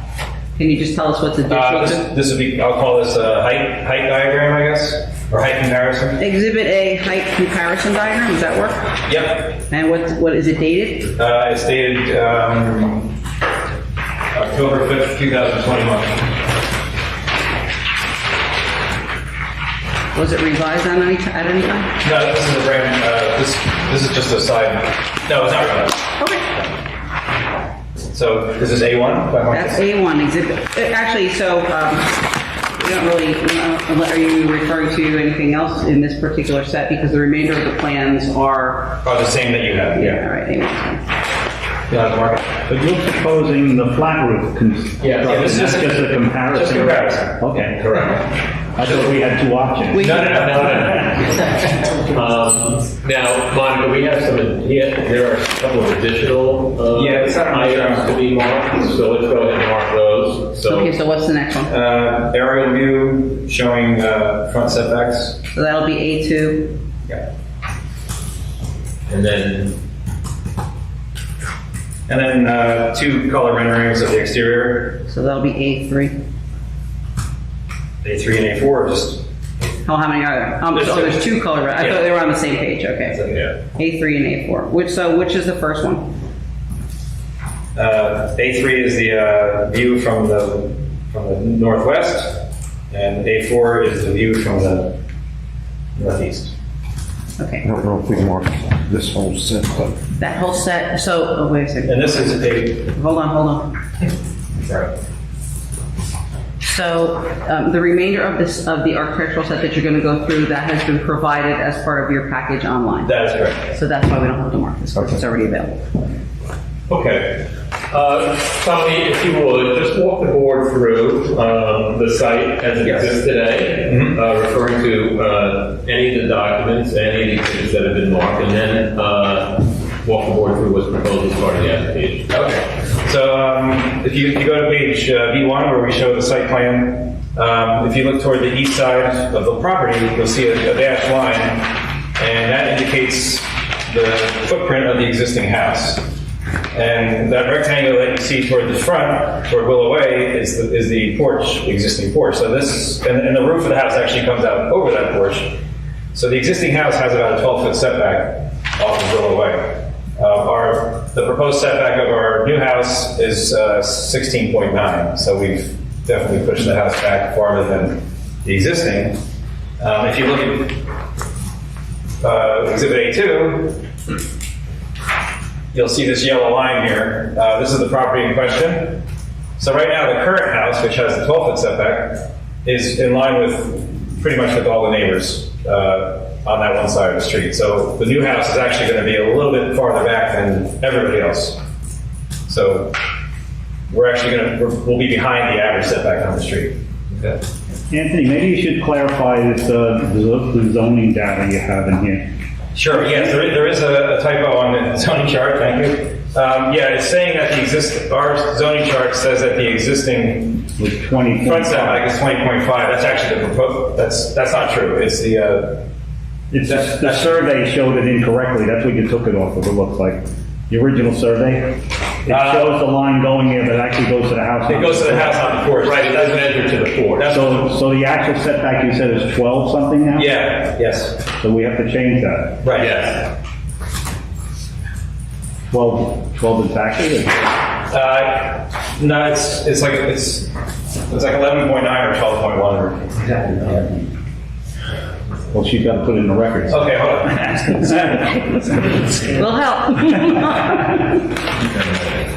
can you just tell us what's Uh, additional this, to? this would be, I'll call this a height, height diagram, I guess, or height comparison. Exhibit A height comparison diagram, does that work? Yep, And what, what is it dated? uh, it's dated, um, October 5th, 2021. Was it revised on any, at any time? No, this is a brand, uh, this, this is just a side, no, it's not right. Okay. So this is A1? by Marcus? That's A1 exhibit. uh, Actually, so, um, we don't really, we don't- are you referring to anything else in this particular set? Because the remainder of the plans are, Oh, the same that you have, yeah, yeah. all right, A1. Yeah, Mark. But you're proposing the flat roof construction, Yeah, yeah, this that's is just a- a Just comparison. correct. Okay, Correct. I thought we had two options. We- No, no, no, no, no, no. Um, Now, Monica, we have some, yeah, there are a couple of additional uh, Yeah, it's not- items to be marked, so let's go ahead and mark those. Okay, so what's the next one? Uh, aerial view showing uh, front setbacks. So that'll be A2. Yeah. And then, And then uh, two color renderings of the exterior, So that'll be A3. A3 and A4, just Oh, how many are there? Um, There's oh, two. there's two color, I Yeah. thought they were on the same page, okay. yeah. A3 and A4. Which, so which is the first one? Uh, A3 is the uh, view from the from the northwest, and A4 is the view from the northeast. I Okay, don't know if we marked this whole set, but that whole set, so, oh, wait a second, And this is a hold on, hold on. sorry. So um, the remainder of this, of the architectural set that you're going to go through, that has been provided as part of your package online. That is correct. So that's why we don't have to mark this, because it's already available. okay. Uh, Tony, if you would, just walk the board through um, the site as it Yes. exists today, Mhm. uh, referring to uh, any of the documents, any of the things that have been marked, and then uh, walk the board through what's proposed as part of the application. Okay. So um, if you, if you go to page uh, B1 where we show the site plan, um, if you look toward the east side of the property, you'll see a, a dashed line, and that indicates the footprint of the existing house. And that rectangle that you see toward the front, toward Willow Way, is the, is the porch, existing porch. So this, and, and the roof of the house actually comes out over that porch. So the existing house has about a 12-foot setback off of Willow Way. Uh, Our, the proposed setback of our new house is uh, 16.9, so we've definitely pushed the house back farther than the existing. Um, If you look at uh, Exhibit A2, you'll see this yellow line here. Uh, This is the property in question. So right now, the current house, which has the 12-foot setback, is in line with, pretty much with all the neighbors uh, on that one side of the street. So the new house is actually going to be a little bit farther back than everybody else. So we're actually going to, we'll be behind the average setback on the street. Anthony, maybe you should clarify this, uh, zo- the zoning data you have in here. Sure, yes, there is, there is a a typo on the zoning chart, thank you. Um, Yeah, it's saying that the exist, our zoning chart says that the existing With 20. front setback is 20.5. That's actually the proposed, that's, that's not true. It's the, uh, It's, just- the survey showed it incorrectly, that's what you took it off of, it looks like. The original survey, Uh, it shows the line going there, but it actually goes to the house. it goes to the house on the porch. Right, it doesn't enter to the board. That's So, so the actual setback you said is 12 something now? Yeah, yes, So we have to change that. right, Yes. 12, 12 exactly? or- Uh, no, it's, it's like, it's, it's like eleven point nine or twelve point one or. Well, she's got to put it in the records. Okay, hold on. Will help.